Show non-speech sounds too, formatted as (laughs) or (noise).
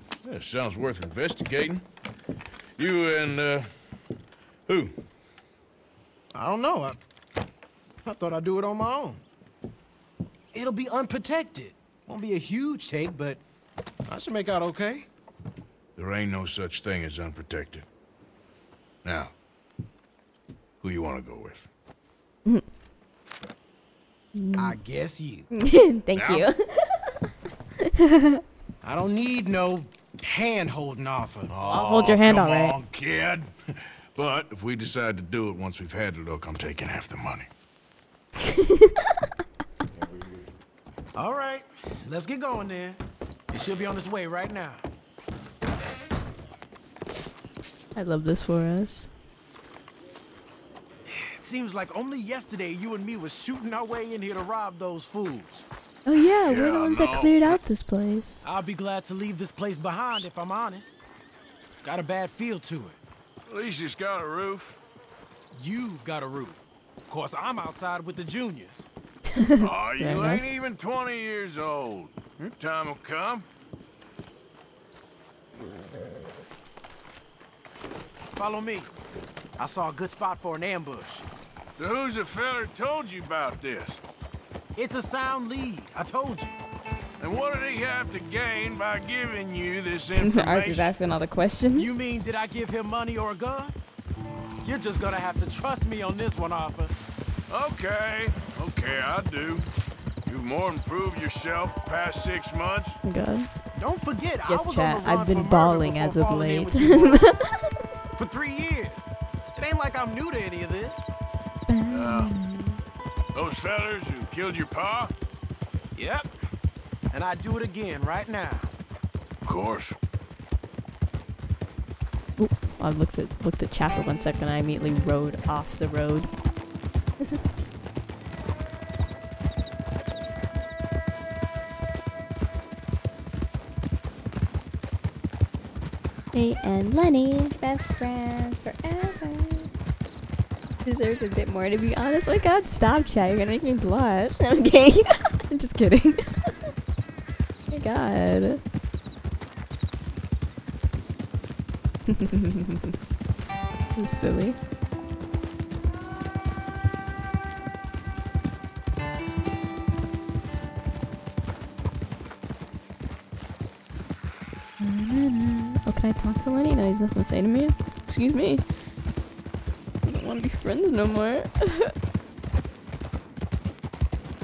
That sounds worth investigating. You and, uh, who? I don't know. I, I thought I'd do it on my own. It'll be unprotected. Won't be a huge take, but I should make out okay. There ain't no such thing as unprotected. Now, who you want to go with? Mm-hmm. I guess you. (laughs) Thank you. (laughs) I don't need no hand-holding offer. Oh, I'll hold your hand, come all right. on, kid. (laughs) But if we decide to do it once we've had a look, I'm taking half the money. All right, let's get going then. It should be on its way right now. I love this for us. It seems like only yesterday you and me was shooting our way in here to rob those fools. Oh yeah, we're the I ones that cleared out this place. I'll be glad to leave this place behind if I'm honest. Got a bad feel to it. At least it's got a roof. You've got a roof. Of course, I'm outside with the juniors. (laughs) oh, (laughs) you enough. ain't even 20 years old. Your time will come. Follow me. I saw a good spot for an ambush. So who's the feller told you about this? It's a sound lead, I told you. And what did he have to gain by giving you this (laughs) Arthur's information? asking all the questions. You mean, did I give him money or a gun? You're just gonna have to trust me on this one, Arthur. Okay, okay, I do. You've more than proved yourself the past six months. God. Don't forget, I Yes, was chat. on the I've been for bawling as of late. with you boys. (laughs) for three years. It ain't like I'm new to any of this. Those fellers who killed your pa? Yep. And I'd do it again right now. Of course. I looked at looked at chat for one second. I immediately rode off the road. (laughs) Me and Lenny, best friends forever. Deserves a bit more, to be honest. Oh my God, stop, chat. You're gonna make me blush. (laughs) I'm kidding. I'm (laughs) just kidding. oh (laughs) my God. He's silly. Oh, can I talk to Lenny? No, he's nothing to say to me. Excuse me. To be friends no more.